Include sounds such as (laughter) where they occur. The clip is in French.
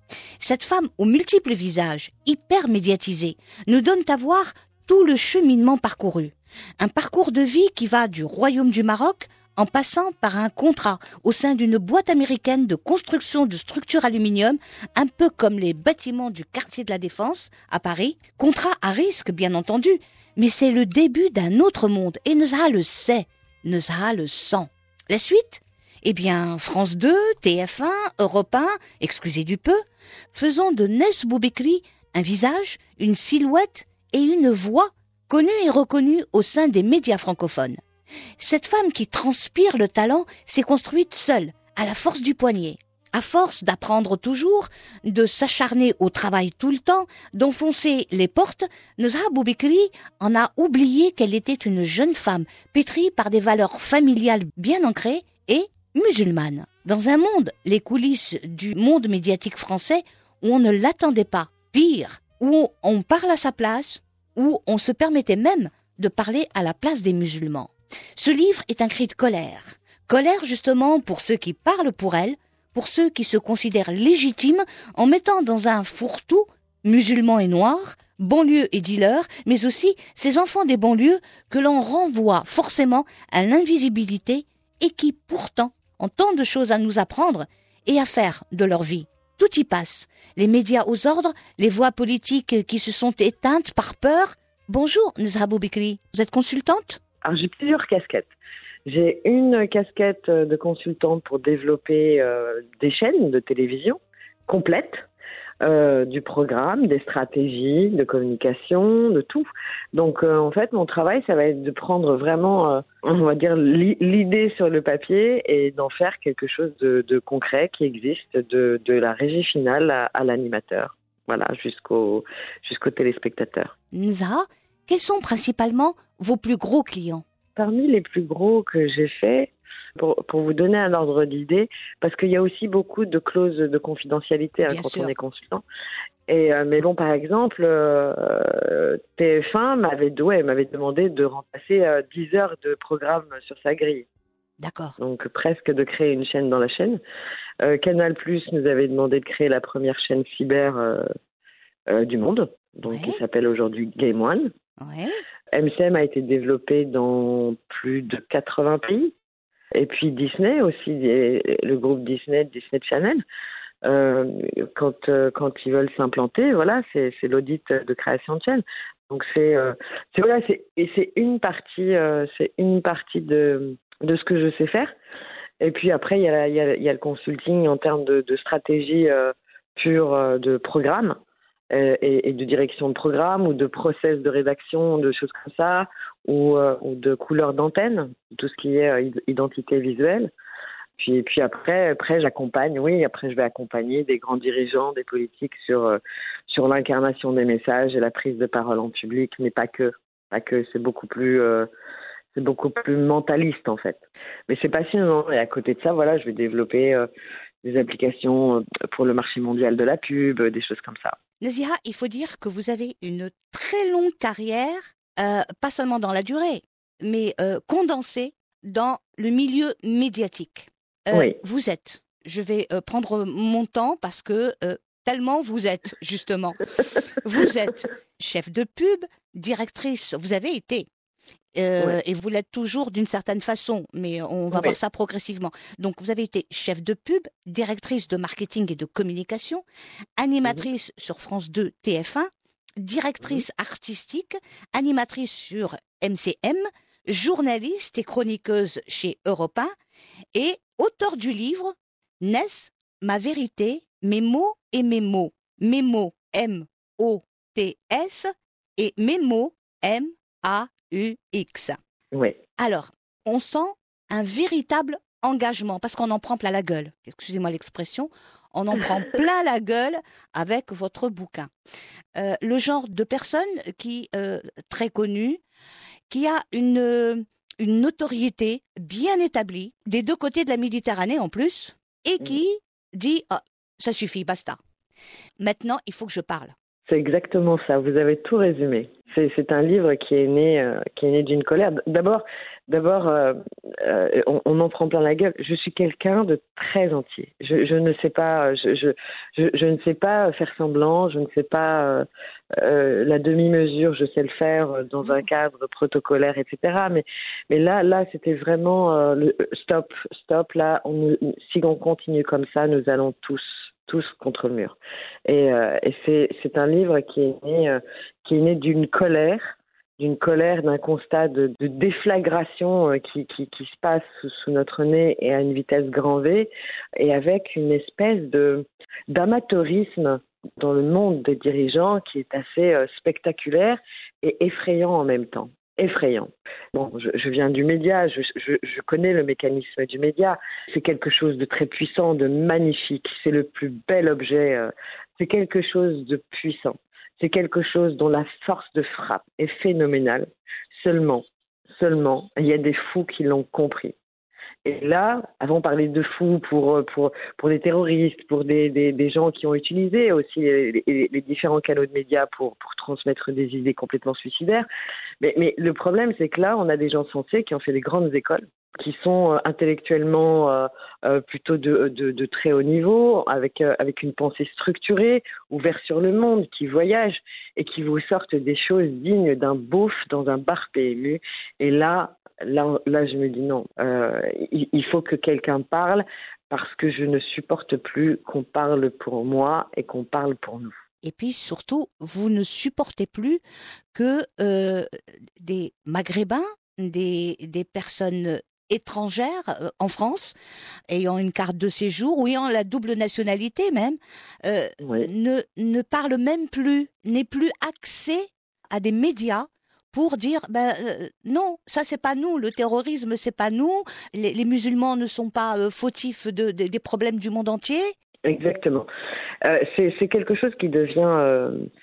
Cette femme aux multiples visages, hyper médiatisée, nous donne à voir tout le cheminement parcouru. Un parcours de vie qui va du royaume du Maroc en passant par un contrat au sein d'une boîte américaine de construction de structures aluminium, un peu comme les bâtiments du quartier de la Défense à Paris. Contrat à risque, bien entendu, mais c'est le début d'un autre monde et Nezha le sait, Nezha le sent. La suite? Eh bien, France 2, TF1, Europe 1, excusez du peu, faisons de Nes un visage, une silhouette et une voix connue et reconnue au sein des médias francophones. Cette femme qui transpire le talent s'est construite seule, à la force du poignet. À force d'apprendre toujours, de s'acharner au travail tout le temps, d'enfoncer les portes, Nezha Boubekri en a oublié qu'elle était une jeune femme pétrie par des valeurs familiales bien ancrées et musulmanes. Dans un monde, les coulisses du monde médiatique français, où on ne l'attendait pas, pire, où on parle à sa place, où on se permettait même de parler à la place des musulmans. Ce livre est un cri de colère. Colère justement pour ceux qui parlent pour elle, pour ceux qui se considèrent légitimes en mettant dans un fourre-tout musulmans et noirs, banlieues et dealers, mais aussi ces enfants des banlieues que l'on renvoie forcément à l'invisibilité et qui pourtant ont tant de choses à nous apprendre et à faire de leur vie. Tout y passe. Les médias aux ordres, les voix politiques qui se sont éteintes par peur. Bonjour, Nzhabou Bikri. Vous êtes consultante? Alors, j'ai plusieurs casquettes. J'ai une casquette de consultante pour développer euh, des chaînes de télévision complètes euh, du programme, des stratégies de communication, de tout. Donc euh, en fait, mon travail, ça va être de prendre vraiment, on va dire, l'idée sur le papier et d'en faire quelque chose de, concret qui existe de, la régie finale à, à l'animateur. Voilà, jusqu'au jusqu'au téléspectateur. Quels sont principalement vos plus gros clients? Parmi les plus gros que j'ai faits, pour, pour, vous donner un ordre d'idée, parce qu'il y a aussi beaucoup de clauses de confidentialité hein, quand sûr. on est consultant. Et euh, mais bon, par exemple, euh, TF1 m'avait ouais, m'avait demandé de remplacer euh, 10 heures de programme sur sa grille. D'accord. Donc presque de créer une chaîne dans la chaîne. Euh, Canal Plus nous avait demandé de créer la première chaîne cyber du monde, donc Ouais. qui s'appelle aujourd'hui Game One. MCM a été développé dans plus de 80 pays. Et puis Disney aussi, le groupe Disney, Disney Channel, euh, quand, euh, quand ils veulent s'implanter, voilà, c'est l'audit de création de chaîne. Donc c'est euh, voilà, une partie, euh, c'est une partie de de ce que je sais faire. Et puis après, il y a, y le consulting en termes de, stratégie pure de programme euh, et, de direction de programme ou de process de rédaction, de choses comme ça, ou, euh, de couleur d'antenne, tout ce qui est euh, id- identité visuelle. Puis, puis après, après j'accompagne, oui, après je vais accompagner des grands dirigeants, des politiques sur, sur l'incarnation des messages et la prise de parole en public, mais pas que. Pas que, c'est beaucoup plus. c'est beaucoup plus mentaliste en fait. Mais c'est passionnant. Et à côté de ça, voilà, je vais développer des applications pour le marché mondial de la pub, des choses comme ça. Nazira, il faut dire que vous avez une très longue carrière, euh, pas seulement dans la durée, mais euh, condensée dans le milieu médiatique. Euh, Oui. Vous êtes, je vais prendre mon temps parce que tellement vous êtes, justement. (laughs) vous êtes chef de pub, directrice, vous avez été. Euh, Ouais. Et vous l'êtes toujours d'une certaine façon, mais on va voir ça progressivement. Donc, vous avez été chef de pub, directrice de marketing et de communication, animatrice sur France 2 TF1, directrice artistique, animatrice sur MCM, journaliste et chroniqueuse chez Europe 1 et auteur du livre Ness, ma vérité, mes mots et mes mots. Mes mots M-O-T-S et mes mots M-A-U-X. Oui. Alors, on sent un véritable engagement parce qu'on en prend plein la gueule. Excusez-moi l'expression. On en prend (laughs) plein la gueule avec votre bouquin. Euh, le genre de personne qui, euh, très connue, qui a une, euh, une notoriété bien établie, des deux côtés de la Méditerranée en plus, et qui dit Ah, ça suffit, basta. Maintenant, il faut que je parle. C'est exactement ça. Vous avez tout résumé. C'est, un livre qui est né, euh, qui est né d'une colère. D'abord, d'abord, euh, euh, on, en prend plein la gueule. Je suis quelqu'un de très entier. Je, ne sais pas, je, ne sais pas faire semblant. Je ne sais pas la demi-mesure. Je sais le faire dans un cadre protocolaire, etc. Mais, là, là, c'était vraiment stop, stop. Là, si on continue comme ça, nous allons tous tous contre le mur. Et, euh, c'est, un livre qui est né, euh, qui est né d'une colère, d'une colère, d'un constat de, déflagration euh, qui, se passe sous, notre nez et à une vitesse grand V, et avec une espèce d'amateurisme dans le monde des dirigeants qui est assez spectaculaire et effrayant en même temps effrayant. Bon, je, je viens du média, je, je, je, connais le mécanisme du média. C'est quelque chose de très puissant, de magnifique. C'est le plus bel objet. Euh, c'est quelque chose de puissant. C'est quelque chose dont la force de frappe est phénoménale. Seulement, seulement, il y a des fous qui l'ont compris. Et là, avant de parler de fous pour, pour, pour des terroristes, pour des, des, gens qui ont utilisé aussi les, différents canaux de médias pour, pour transmettre des idées complètement suicidaires. Mais, mais le problème, c'est que là, on a des gens sensés qui ont fait des grandes écoles, qui sont intellectuellement plutôt de, de, de, très haut niveau, avec, avec une pensée structurée, ouverte sur le monde, qui voyagent et qui vous sortent des choses dignes d'un beauf dans un bar PMU. Et là, là, là, je me dis non, il, faut que quelqu'un parle parce que je ne supporte plus qu'on parle pour moi et qu'on parle pour nous. Et puis surtout, vous ne supportez plus que euh, des Maghrébins, des, des personnes étrangères euh, en France, ayant une carte de séjour ou ayant la double nationalité même, euh, ne, ne parlent même plus, n'aient plus accès à des médias pour dire ben non ça c'est pas nous le terrorisme c'est pas nous les, musulmans ne sont pas fautifs de, des problèmes du monde entier Exactement. Euh, c'est quelque chose qui devient euh,